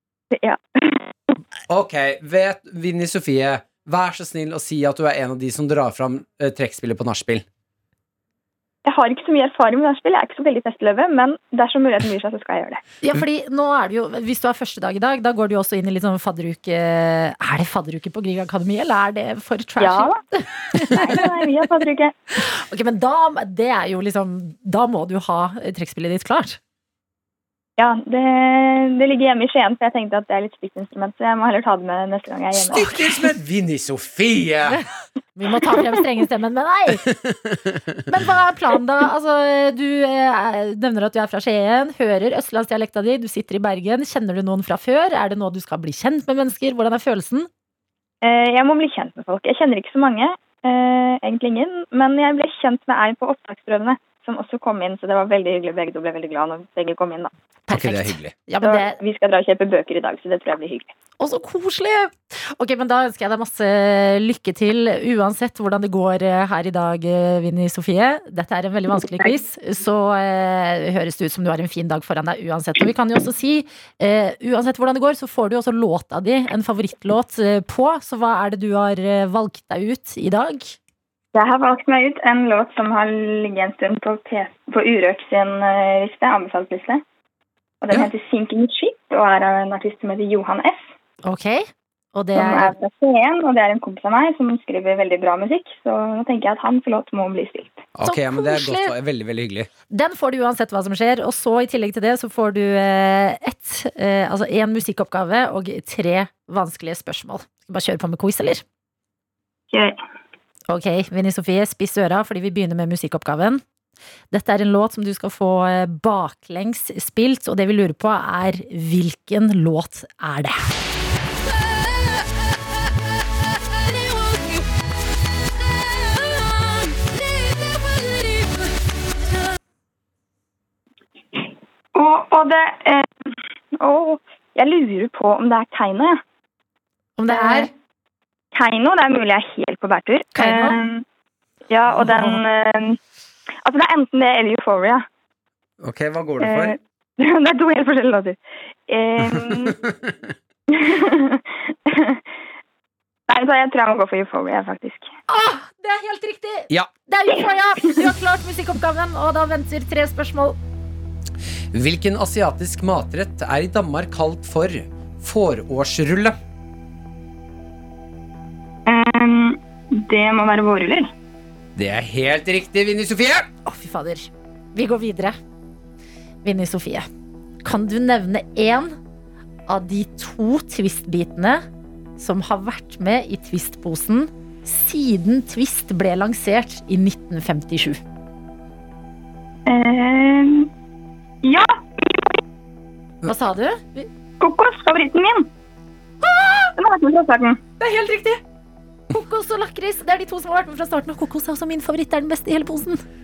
Ja. Ok, vet Vinni Sofie, vær så snill å si at du er en av de som drar fram eh, trekkspillet på nachspiel. Jeg har ikke så mye erfaring med nachspiel, jeg er ikke så veldig testløve, men dersom muligheten byr seg, så skal jeg gjøre det. Ja, fordi nå er det jo, Hvis du er første dag i dag, da går du jo også inn i litt sånn fadderuke Er det fadderuke på Grieg Akademi, eller er det for trashy? Ja da. Nei, nei, vi har fått bruke. Ok, men da, det er jo liksom, da må du ha trekkspillet ditt klart. Ja, det, det ligger hjemme i Skien, for jeg tenkte at det er litt stygt instrument, så jeg må heller ta det med neste gang jeg er hjemme. Stykkes med Vinni Sofie! Vi må ta frem strengestemmen, men nei! Men hva er planen, da? Altså, du eh, nevner at du er fra Skien, hører østlandsdialekta di, du sitter i Bergen. Kjenner du noen fra før? Er det nå du skal bli kjent med mennesker? Hvordan er følelsen? Eh, Jeg må bli kjent med folk. Jeg kjenner ikke så mange, eh, egentlig ingen, men jeg ble kjent med ei på opptaksprøvene som også kom inn, så det var veldig hyggelig. Begge to ble veldig glad når begge kom inn, da. Ok, det er hyggelig. Ja, Så men det, vi skal dra og kjøpe bøker i dag, så det tror jeg blir hyggelig. Og så koselig! Ok, men Da ønsker jeg deg masse lykke til, uansett hvordan det går eh, her i dag, eh, Vinni Sofie. Dette er en veldig vanskelig quiz, så eh, høres det ut som du har en fin dag foran deg uansett. Og vi kan jo også si, eh, uansett hvordan det går, så får du jo også låta di, en favorittlåt, eh, på. Så hva er det du har eh, valgt deg ut i dag? Jeg har valgt meg ut en låt som har ligget en stund på, P på Urørt sin eh, liste, anbefalt liste. Og den Ja. heter 'Sinking Ship' og er av en artist som heter Johan S. Ok? Og det Som er er fra Skien, og det er en kompis av meg som skriver veldig bra musikk. Så nå tenker jeg at hans låt må bli spilt. Ok, ja, men det er koselig. godt, og veldig, veldig hyggelig. Den får du uansett hva som skjer. Og så i tillegg til det så får du eh, ett, eh, altså én musikkoppgave og tre vanskelige spørsmål. Skal vi bare kjøre på med quiz, eller? Kjør. Ok, Vinni Sofie, spiss øra fordi vi begynner med musikkoppgaven. Dette er en låt som du skal få eh, baklengs spilt, og det vi lurer på er hvilken låt er det? Og, og det eh, og Jeg lurer på om det er Keiino, jeg. Om det er Keiino, det er mulig jeg er helt på bærtur. Keiino? Eh, ja, og den eh, Altså, det er enten det eller Euphoria. Ok, hva går det Eh, for? det er to helt forskjellige låter. Eh, Nei, så jeg tror jeg må gå for Euphoria, faktisk. Ah, det er helt riktig! Ja. Det er Euphoria! Du har klart musikkoppgaven, og da venter tre spørsmål. Hvilken asiatisk matrett er i Danmark kalt for fårårsrulle? Ehm, det må være vårruller. Det er helt riktig, Vinni Sofie! Å, fy fader. Vi går videre. Vinni Sofie, kan du nevne én av de to Twist-bitene som har vært med i Twist-posen siden Twist ble lansert i 1957? Ehm, ja, Hva sa du? kokos, favoritten min. Den har vært med fra starten. Kokos og lakris. Det er de to som har vært med fra starten. Og kokos er også min favoritt. Det er den beste i hele posen.